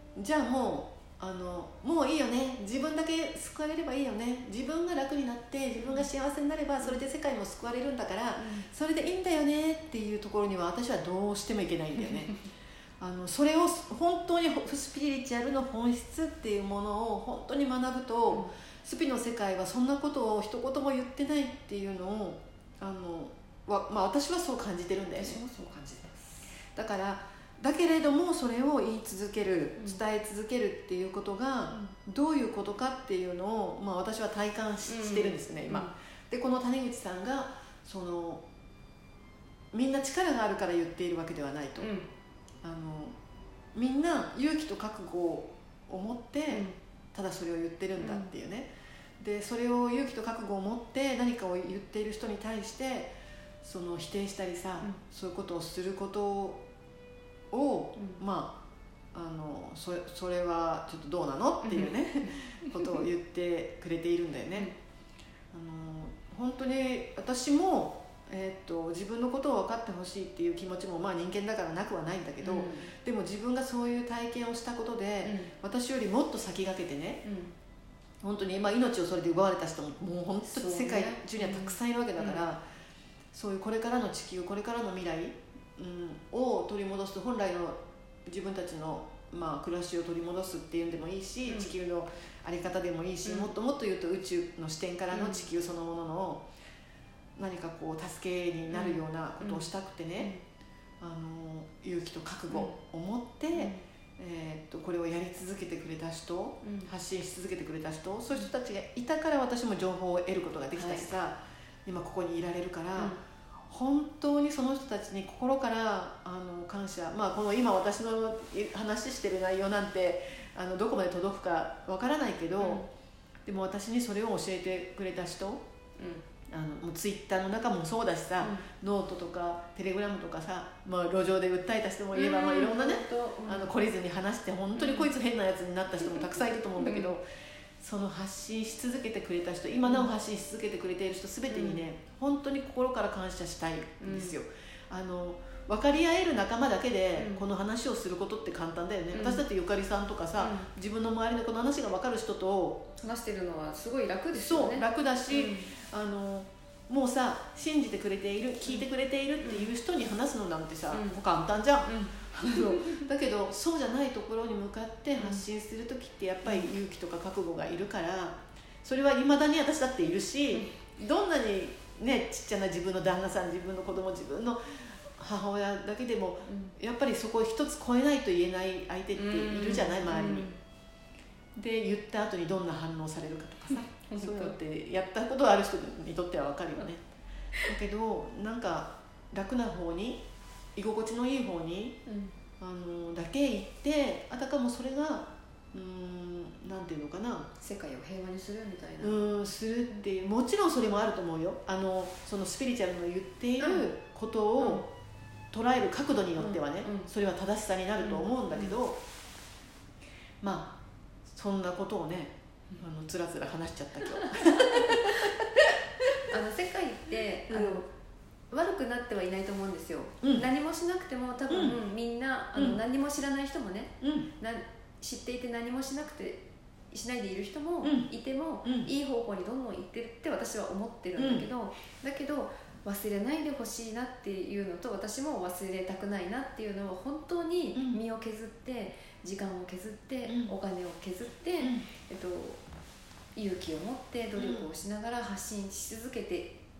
じゃあもうあのもういいよね。自分だけ救われればいいよね。自分が楽になって自分が幸せになればそれで世界も救われるんだからそれでいいんだよねっていうところには私はどうしてもいけないんだよね。あのそれを本当にスピリチュアルの本質っていうものを本当に学ぶと、スピの世界はそんなことを一言も言ってないっていうのをあのわ、まあ、私はそう感じてるんだよね。私もそう感じてます。だからだけれどもそれを言い続けるうん。伝え続けるっていうことがどういうことかっていうのを、まあ、私は体感し,、してるんですね今。でこの谷口さんがそのみんな力があるから言っているわけではないと、うん。あのみんな勇気と覚悟を持って、ただそれを言ってるんだっていうね、でそれを勇気と覚悟を持って何かを言っている人に対してその否定したりさ、うん。そういうことをすることを、まああのそれそれはちょっとどうなのっていうね、ことを言ってくれているんだよね。あの本当に私も、えー、と自分のことを分かってほしいっていう気持ちもまあ人間だからなくはないんだけど、でも自分がそういう体験をしたことで、私よりもっと先駆けてね本当に今命をそれで奪われた人ももう本当に世界中にはたくさんいるわけだからそう,、いうこれからの地球これからの未来うん、を取り戻す本来の自分たちの、まあ、暮らしを取り戻すっていうんでもいいし、うん。地球の在り方でもいいし、うん。もっともっと言うと宇宙の視点からのうん地球そのものの何かこう助けになるようなことをしたくてね、あの勇気と覚悟を持って、えーっとこれをやり続けてくれた人うん。発信し続けてくれた人そういう人たちがいたから私も情報を得ることができたしさ、今ここにいられるから、本当にその人たちに心からあの感謝、まあ、この今私の話してる内容なんてあのどこまで届くかわからないけど、うん。でも私にそれを教えてくれた人あのもうツイッターの中もそうだしさ、ノートとかテレグラムとかさ、まあ、路上で訴えた人もいれば、まあ、いろんなね、あの懲りずに話して本当にこいつ変なやつになった人もたくさんいると思うんだけど、うん。その発信し続けてくれた人今なお発信し続けてくれている人全てにね、本当に心から感謝したいんですよ。あの分かり合える仲間だけでうん。この話をすることって簡単だよね、うん。私だってゆかりさんとかさ、自分の周りのこの話が分かる人と話してるのはすごい楽ですそうよね楽だし、うん。あのもうさ信じてくれている聞いてくれているっていう人に話すのなんてさ、うん。簡単じゃん、だけどそうじゃないところに向かって発信する時ってやっぱり勇気とか覚悟がいるからそれはいまだに私だっているし、どんなにねちっちゃな自分の旦那さん自分の子供自分の母親だけでもやっぱりそこを一つ超えないと言えない相手っているじゃない、周りに。で言った後にどんな反応されるかとかさうん。そういうのってやったことがある人にとっては分かるよね。だけどなんか楽な方に居心地のいい方にうん。あのだけ行ってあたかもそれがうーんなんていうのかな？世界を平和にするみたいな。うーんするっていうもちろんそれもあると思うよ。あのそのスピリチュアルの言っていることを捉える角度によってはね、うんうん。それは正しさになると思うんだけど、まあそんなことをねあのつらつら話しちゃった今日。あの世界って、うん。あの悪くなってはいないと思うんですよ、うん。何もしなくても多分、うみんなあの、うん。何も知らない人もねうん。な知っていて何もしなくてしないでいる人もうん。いても、うん。いい方向にどんどん行ってるって私は思ってるんだけど、だけど忘れないでほしいなっていうのと私も忘れたくないなっていうのを本当にうん。身を削って時間を削って、うん。お金を削って、うん。えっと、勇気を持って努力をしながら発信し続けて、